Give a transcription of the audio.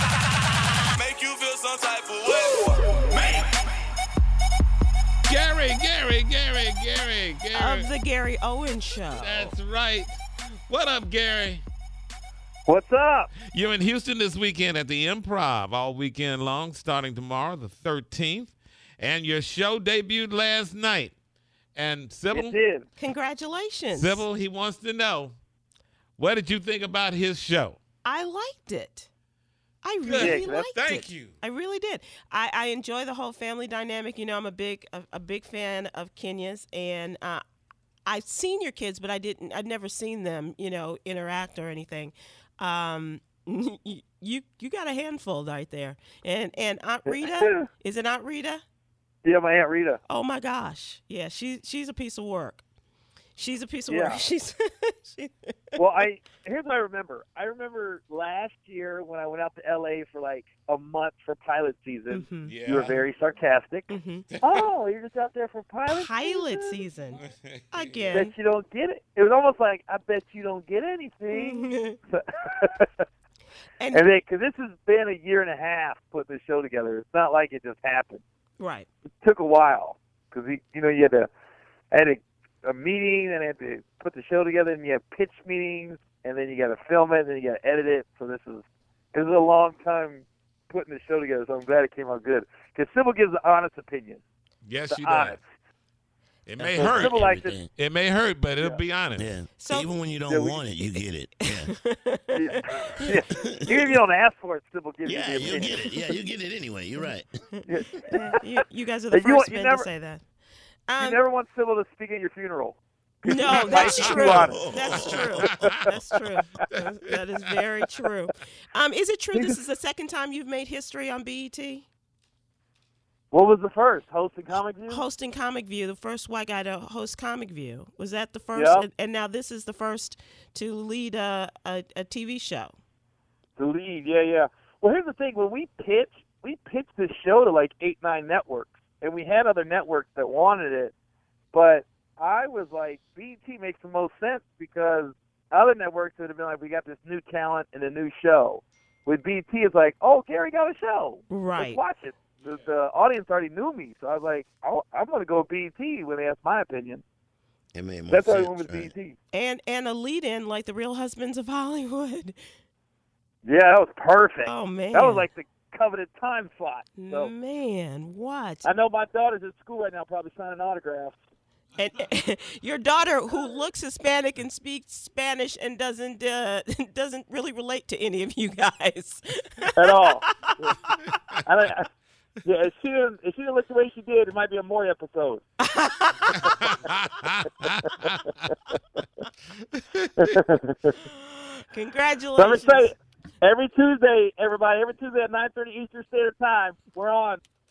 Make you feel some type of way. Gary, Gary, Gary, Gary, Gary. Of the Gary Owen Show. That's right. What up, Gary? What's up? You're in Houston this weekend at the Improv all weekend long, starting tomorrow, the 13th. And your show debuted last night. And Sybil, It did. Congratulations. Sybil, he wants to know, what did you think about his show? I liked it. I Good. really Yeah, liked it. Thank you. I really did. I, I enjoy the whole family dynamic. You know, I'm a big a, a big fan of Kenya's, and uh, I've seen your kids, but I didn't. I've never seen them. You know, interact or anything. Um, you you got a handful right there. And and Aunt Rita is it Aunt Rita? Yeah, my aunt Rita. Oh my gosh, yeah. She she's a piece of work. She's a piece of Yeah. work. She's she, Well, I here's what I remember. I remember last year when I went out to L.A. for like a month for pilot season. Mhm, Yeah. You were very sarcastic. mhm. oh, you're just out there for pilot pilot season Bet again. you don't get it. It was almost like I bet you don't get anything. and and then, because this has been a year and a half putting this show together, it's not like it just happened. right, took a while because you know you had to I had a, a meeting and I had to put the show together and you had pitch meetings and then you got to film it and then you got to edit it. So this is this is a long time putting the show together. So I'm glad it came out good because Sybil gives an honest opinion. Yes, The you did. honest. It may That's hurt. Sybil likes it. everything. It may hurt, but it'll Yeah. be honest. Yeah. So- Even when you don't Yeah, we- want it, you get it. Yeah. Yeah. Yeah. Even if you don't ask for it, Sybil gives yeah, you the you opinion. get it. Yeah, you get it anyway. You're right. you, you guys are the You want- first you men never- to say that. You Um, never want Sybil to speak at your funeral. no, that's Like, you true. want it. That's true. That's true. That's- That is very true. Um, is it true this is the second time you've made history on E BET What was the first hosting comic view? hosting Comic View? The first white guy to host Comic View was that the first? Yeah. And, and now this is the first to lead a a, a TV show. The lead, yeah, yeah. Well, here's the thing: when we pitched, we pitched this show to like eight, nine networks, and we had other networks that wanted it, but I was like, BT makes the most sense because other networks would have been like, we got this new talent and a new show. With BT, it's like, oh, Gary got a show. Right. Let's watch it. The, the audience already knew me, so I was like, i I'm going to go BT when they ask my opinion. It made more That's how I sense. went with right. BT. And and a lead in like the Real Husbands of Hollywood. Yeah, that was perfect. Oh man, Mm. that was like the coveted time slot. So. Man, what? I know my daughter's at school right now, probably signing autographs. And, your daughter, who looks Hispanic and speaks Spanish and doesn't uh, doesn't really relate to any of you guys. At all. I don't, I, yeah, if she didn't, if she didn't look the way she did, it might be a more episode. Congratulations! So I'm excited. Every Tuesday, everybody, every Tuesday at 9:30 Eastern Standard Time, we're on.